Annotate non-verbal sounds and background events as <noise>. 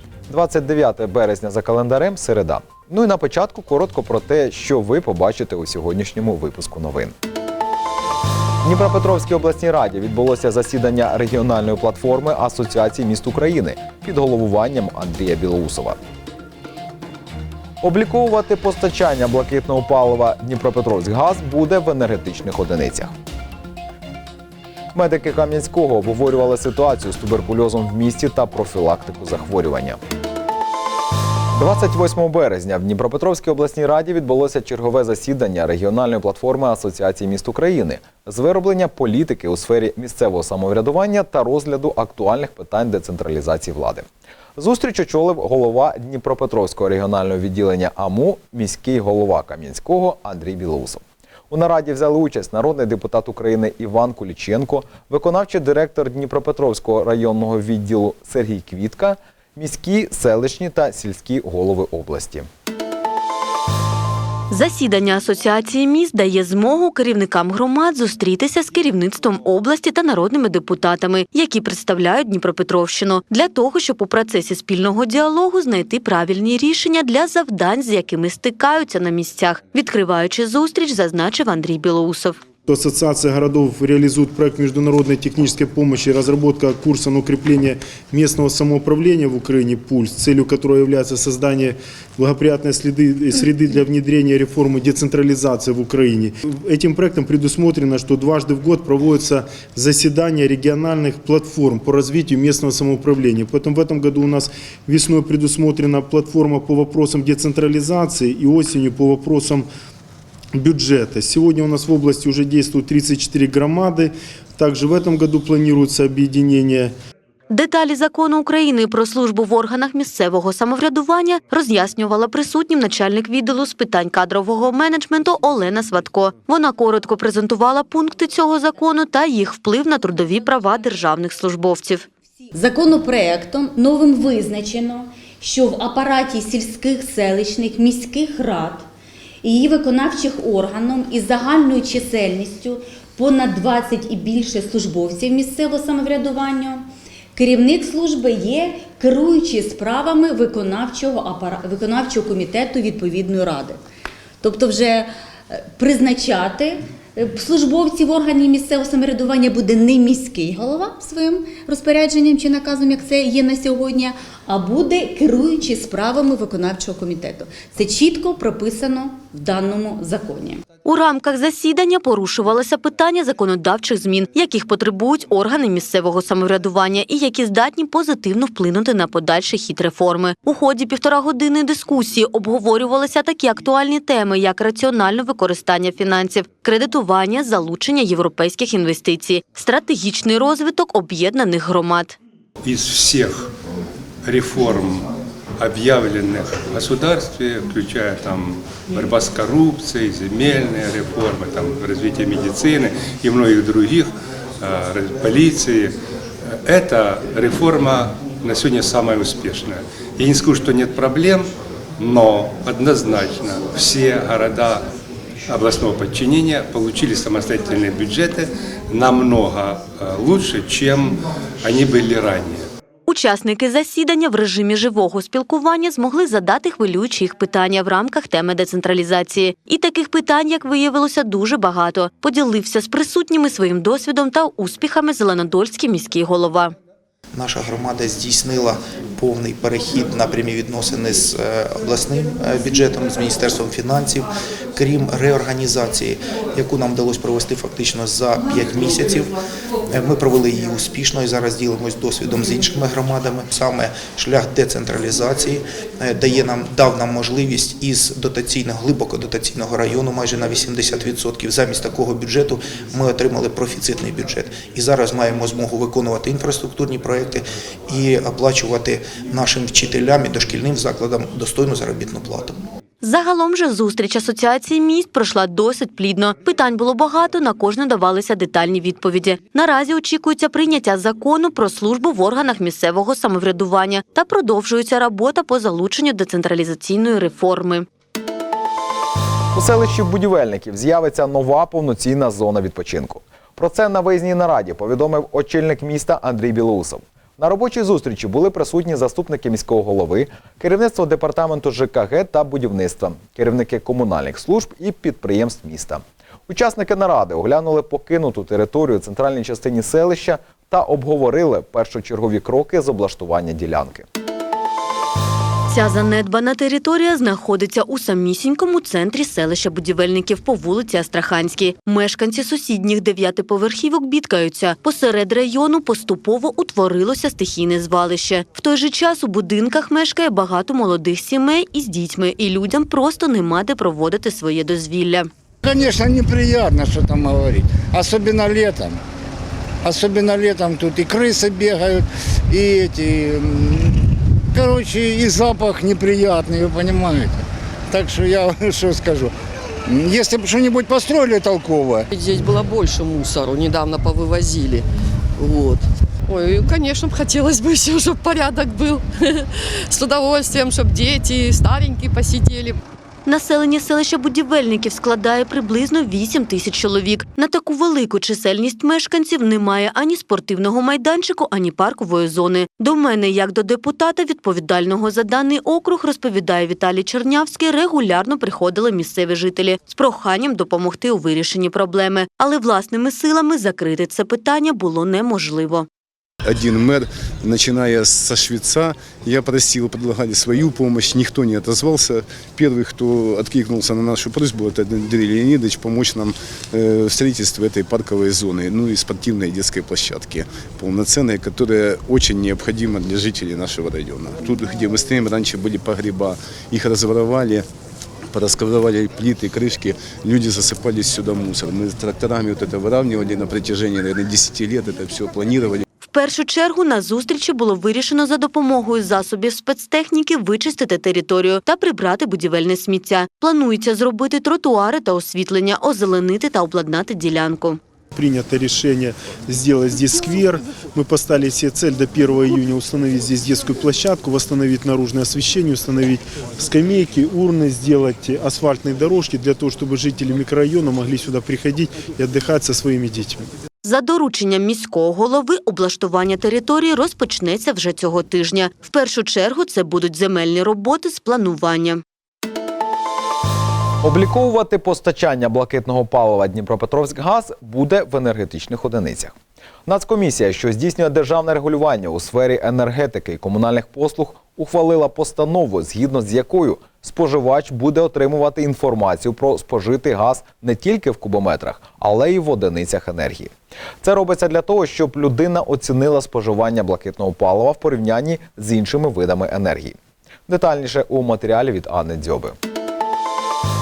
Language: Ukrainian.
29 березня за календарем середа. Ну і на початку коротко про те, що ви побачите у сьогоднішньому випуску новин. В Дніпропетровській обласній раді відбулося засідання регіональної платформи Асоціації міст України під головуванням Андрія Білоусова. Обліковувати постачання блакитного палива Дніпропетровськгаз буде в енергетичних одиницях. Медики Кам'янського обговорювали ситуацію з туберкульозом в місті та профілактику захворювання. 28 березня в Дніпропетровській обласній раді відбулося чергове засідання регіональної платформи Асоціації міст України з вироблення політики у сфері місцевого самоврядування та розгляду актуальних питань децентралізації влади. Зустріч очолив голова Дніпропетровського регіонального відділення АМУ, міський голова Кам'янського Андрій Білоусов. У нараді взяли участь народний депутат України Іван Куліченко, виконавчий директор Дніпропетровського районного відділу Сергій Квітка, міські, селищні та сільські голови області. Засідання асоціації міст дає змогу керівникам громад зустрітися з керівництвом області та народними депутатами, які представляють Дніпропетровщину, для того, щоб у процесі спільного діалогу знайти правильні рішення для завдань, з якими стикаються на місцях. Відкриваючи зустріч, зазначив Андрій Білоусов. Ассоциация городов реализует проект международной технической помощи разработка курса на укрепление местного самоуправления в Украине «Пульс», целью которого является создание благоприятной среды, среды для внедрения реформы децентрализации в Украине. Этим проектом предусмотрено, что дважды в год проводятся заседания региональных платформ по развитию местного самоуправления. Поэтому в этом году у нас весной предусмотрена платформа по вопросам децентрализации и осенью по вопросам бюджета. Сегодня у нас в области уже действуют 34 громады. Также в этом году планируется объединение. Деталі закону України про службу в органах місцевого самоврядування роз'яснювала присутнім начальник відділу з питань кадрового менеджменту Олена Сватко. Вона коротко презентувала пункти цього закону та їх вплив на трудові права державних службовців. Законопроектом новим визначено, що в апараті сільських селищних міських рад її виконавчих органом із загальною чисельністю понад 20 і більше службовців місцевого самоврядування керівник служби є керуючий справами виконавчого, виконавчого комітету відповідної ради. Тобто вже е, призначати службовців органів місцевого самоврядування буде не міський голова своїм розпорядженням чи наказом, як це є на сьогодні, а буде керуючий справами виконавчого комітету. Це чітко прописано в даному законі. У рамках засідання порушувалося питання законодавчих змін, яких потребують органи місцевого самоврядування і які здатні позитивно вплинути на подальший хід реформи. У ході півтора години дискусії обговорювалися такі актуальні теми, як раціональне використання фінансів, кредитування, залучення європейських інвестицій, стратегічний розвиток об'єднаних громад. из всех реформ, объявленных государстве, включая там борьба с коррупцией, земельные реформы, там развитие медицины и многих других, раз- полиции, эта реформа на сегодня самая успешная. Я не скажу, что нет проблем, но однозначно все города областного подчинения получили самостоятельные бюджеты намного э, лучше, чем они были ранее. Учасники засідання в режимі живого спілкування змогли задати хвилюючі їх питання в рамках теми децентралізації. І таких питань, як виявилося, дуже багато. Поділився з присутніми своїм досвідом та успіхами Зеленодольський міський голова. Наша громада здійснила повний перехід на прямі відносини з е, обласним е, бюджетом, з міністерством фінансів, крім реорганізації, яку нам вдалося провести фактично за 5 місяців. Е, Ми провели її успішно і зараз ділимось досвідом з іншими громадами. Саме шлях децентралізації дає нам дав нам можливість із дотаційного глибоко дотаційного району, майже на 80%, замість такого бюджету ми отримали профіцитний бюджет. І зараз маємо змогу виконувати інфраструктурні проекти і оплачувати нашим вчителям і дошкільним закладам достойну заробітну плату. Загалом же зустріч асоціації міст пройшла досить плідно. Питань було багато, на кожне давалися детальні відповіді. Наразі очікується прийняття закону про службу в органах місцевого самоврядування та продовжується робота по залученню децентралізаційної реформи. У селищі будівельників з'явиться нова повноцінна зона відпочинку. Про це на виїзній нараді повідомив очільник міста Андрій Білоусов. На робочій зустрічі були присутні заступники міського голови, керівництво департаменту ЖКГ та будівництва, керівники комунальних служб і підприємств міста. Учасники наради оглянули покинуту територію центральній частині селища та обговорили першочергові кроки з облаштування ділянки. Ця занедбана територія знаходиться у самісінькому центрі селища будівельників по вулиці Астраханській. Мешканці сусідніх дев'ятиповерхівок бідкаються. Посеред району поступово утворилося стихійне звалище. В той же час у будинках мешкає багато молодих сімей із дітьми, і людям просто нема де проводити своє дозвілля. Звісно, неприємно, що там говорити, особливо літом. Особливо літом тут і криси бігають, і ці... Короче, и запах неприятный, вы понимаете. Так что я <laughs> что скажу. Если бы что-нибудь построили толковое. Здесь было больше мусору, недавно повывозили. Вот. Ой, конечно, хотелось бы все, чтобы порядок был. <laughs> С удовольствием, чтобы дети старенькие посидели. Населення селища будівельників складає приблизно 8 тисяч чоловік. На таку велику чисельність мешканців немає ані спортивного майданчику, ані паркової зони. До мене, як до депутата відповідального за даний округ, розповідає Віталій Чернявський, регулярно приходили місцеві жителі з проханням допомогти у вирішенні проблеми. Але власними силами закрити це питання було неможливо. Один мэр, начиная со Швеца, я просил, предлагали свою помощь, никто не отозвался. Первый, кто откликнулся на нашу просьбу, это Андрей Леонидович, помочь нам э, в строительстве этой парковой зоны, ну и спортивной детской площадки полноценной, которая очень необходима для жителей нашего района. Тут, где мы стоим, раньше были погреба, их разворовали, пораскладывали плиты, крышки, люди засыпали сюда мусор. Мы с тракторами вот это выравнивали на протяжении, наверное, 10 лет, это все планировали. першу чергу на зустрічі було вирішено за допомогою засобів спецтехніки вичистити територію та прибрати будівельне сміття. Планується зробити тротуари та освітлення, озеленити та обладнати ділянку. Прийнято рішення сделать здесь сквер. Ми поставили себе цель до 1 июня установить здесь детскую площадку, восстановить наружне освещение, установить скамейки, урни сделать асфальтні дорожки для того, щоб жителі мікрорайону могли сюди приходити і отдыхать со своими детьми. За дорученням міського голови облаштування території розпочнеться вже цього тижня. В першу чергу це будуть земельні роботи з планування. Обліковувати постачання блакитного палива Дніпропетровськгаз буде в енергетичних одиницях. Нацкомісія, що здійснює державне регулювання у сфері енергетики і комунальних послуг, ухвалила постанову, згідно з якою споживач буде отримувати інформацію про спожитий газ не тільки в кубометрах, але й в одиницях енергії. Це робиться для того, щоб людина оцінила споживання блакитного палива в порівнянні з іншими видами енергії. Детальніше у матеріалі від Анни Дзьоби.